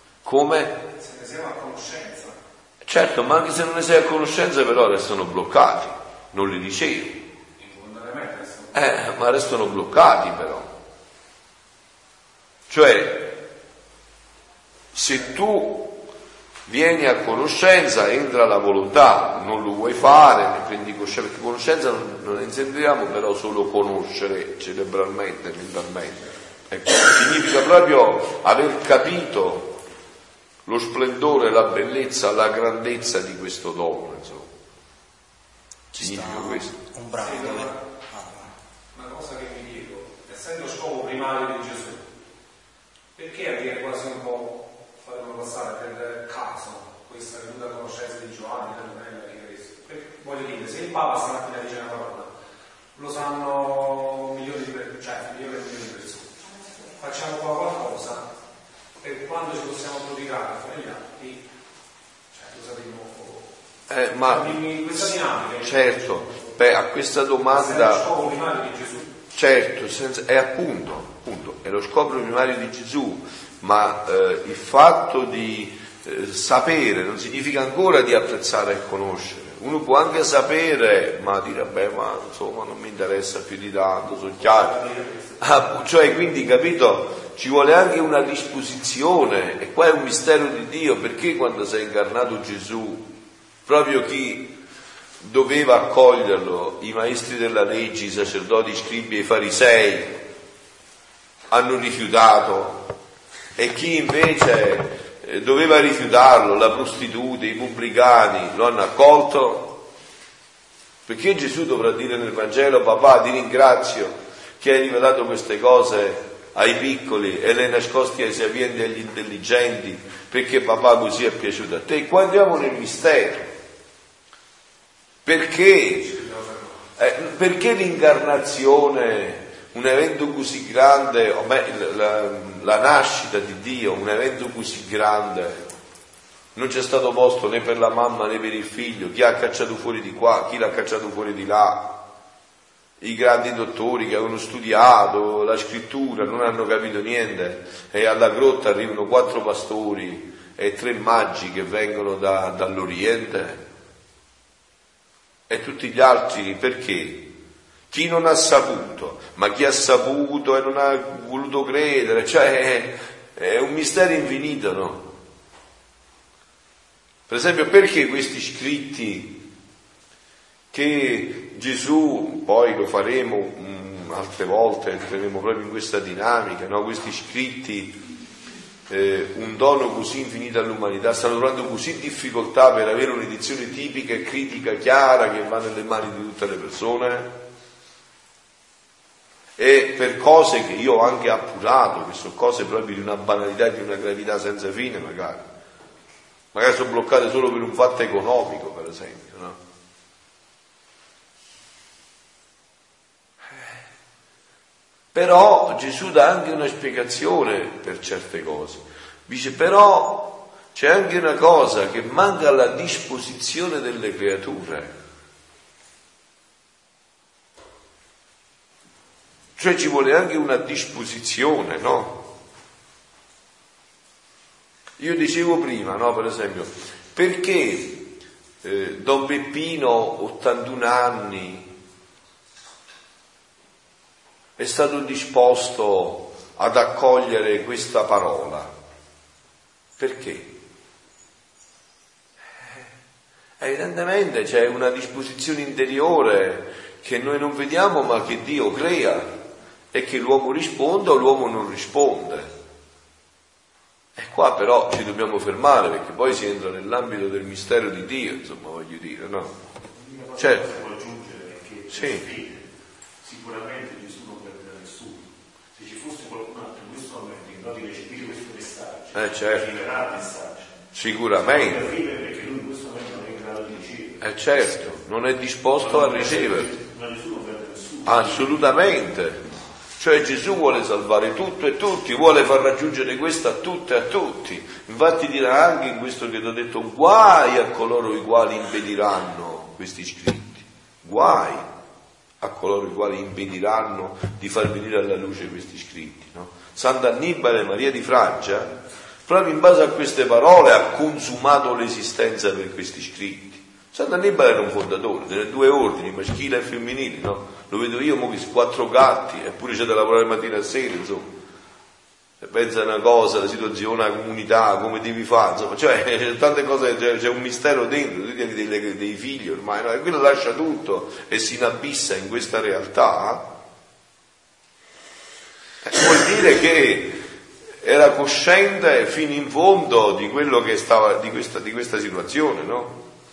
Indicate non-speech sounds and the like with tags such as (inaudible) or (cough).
Come? Se ne siamo a conoscenza. Certo, ma anche se non ne sei a conoscenza però restano bloccati, non li ricevi. Eh, ma restano bloccati però. Cioè, se tu vieni a conoscenza, entra la volontà, non lo vuoi fare, ne prendi coscienza, perché conoscenza non, non intendiamo però solo conoscere cerebralmente, mentalmente. Ecco, significa proprio aver capito lo splendore, la bellezza, la grandezza di questo dono, insomma. Significa questo. Un brano sì, dove... Una cosa che mi chiedo, essendo scopo primario di Gesù, perché avviene quasi un po', faremo passare per caso, questa venuta conoscenza di Giovanni, della che questo? Voglio dire, se il Papa stamattina dice una parola, lo sanno milioni di persone, cioè milioni e milioni di persone. Facciamo qua qualcosa e quando ci possiamo prodigare fra gli altri, cioè lo sapremo eh, ma questa dinamica certo, beh, a questa domanda è lo scopo primario di Gesù. Certo, senza, è appunto, appunto, è lo scopo primario di Gesù ma eh, il fatto di eh, sapere non significa ancora di apprezzare e conoscere uno può anche sapere ma dire beh ma insomma non mi interessa più di tanto sono chiaro ah, cioè quindi capito ci vuole anche una disposizione e qua è un mistero di Dio perché quando si è incarnato Gesù, proprio chi doveva accoglierlo, i maestri della legge, i sacerdoti, i scribi e i farisei, hanno rifiutato. E chi invece doveva rifiutarlo, la prostituta, i pubblicani, lo hanno accolto? Perché Gesù dovrà dire nel Vangelo, papà ti ringrazio che hai rivelato queste cose ai piccoli e le nascosti ai sapienti e agli intelligenti, perché papà così è piaciuto a te. Qua andiamo nel mistero. Perché? Eh, perché l'incarnazione, un evento così grande, o meglio, la, la nascita di Dio, un evento così grande, non c'è stato posto né per la mamma né per il figlio, chi ha cacciato fuori di qua, chi l'ha cacciato fuori di là, i grandi dottori che avevano studiato la scrittura non hanno capito niente e alla grotta arrivano quattro pastori e tre maggi che vengono da, dall'Oriente e tutti gli altri perché? Chi non ha saputo, ma chi ha saputo e non ha voluto credere, cioè è, è un mistero infinito, no? Per esempio, perché questi scritti che Gesù, poi lo faremo mh, altre volte, entreremo proprio in questa dinamica, no? questi scritti, eh, un dono così infinito all'umanità, stanno trovando così difficoltà per avere un'edizione tipica e critica chiara che va nelle mani di tutte le persone? E per cose che io ho anche appurato, che sono cose proprio di una banalità, di una gravità senza fine magari. Magari sono bloccate solo per un fatto economico, per esempio, no? Però Gesù dà anche una spiegazione per certe cose. Dice però c'è anche una cosa che manca alla disposizione delle creature. Cioè ci vuole anche una disposizione, no? Io dicevo prima, no, per esempio, perché eh, Don Peppino, 81 anni, è stato disposto ad accogliere questa parola? Perché? Eh, evidentemente c'è una disposizione interiore che noi non vediamo ma che Dio crea e che l'uomo risponda o l'uomo non risponde. E qua però ci dobbiamo fermare perché poi si entra nell'ambito del mistero di Dio, insomma, voglio dire, no? Certo. Può aggiungere che Sì. sicuramente Gesù non perdeva nessuno. Se ci fosse qualcun altro in questo momento in grado di recepire questo messaggio, Eh, certo. arriverà il messaggio. Sicuramente, perché lui in questo momento non è in grado di ricevere. è certo, non è disposto a ricevere. Ma Gesù non perde nessuno. Assolutamente. Cioè Gesù vuole salvare tutto e tutti, vuole far raggiungere questo a tutte e a tutti. Infatti dirà anche in questo che ti ho detto, guai a coloro i quali impediranno questi scritti, guai a coloro i quali impediranno di far venire alla luce questi scritti. No? Sant'Annibale Maria di Francia, proprio in base a queste parole, ha consumato l'esistenza per questi scritti. Sant'Annibale era un fondatore delle due ordini, maschile e femminile, no? Lo vedo io, mo quattro gatti, eppure c'è da lavorare mattina e sera, insomma. E pensa a una cosa, la situazione, la comunità, come devi fare, insomma, cioè (laughs) c'è tante cose, c'è, c'è un mistero dentro, tu devi dei, dei figli ormai, no? E quello lascia tutto e si inabissa in questa realtà. Vuol dire che era cosciente fino in fondo di quello che stava, di questa, di questa situazione, no?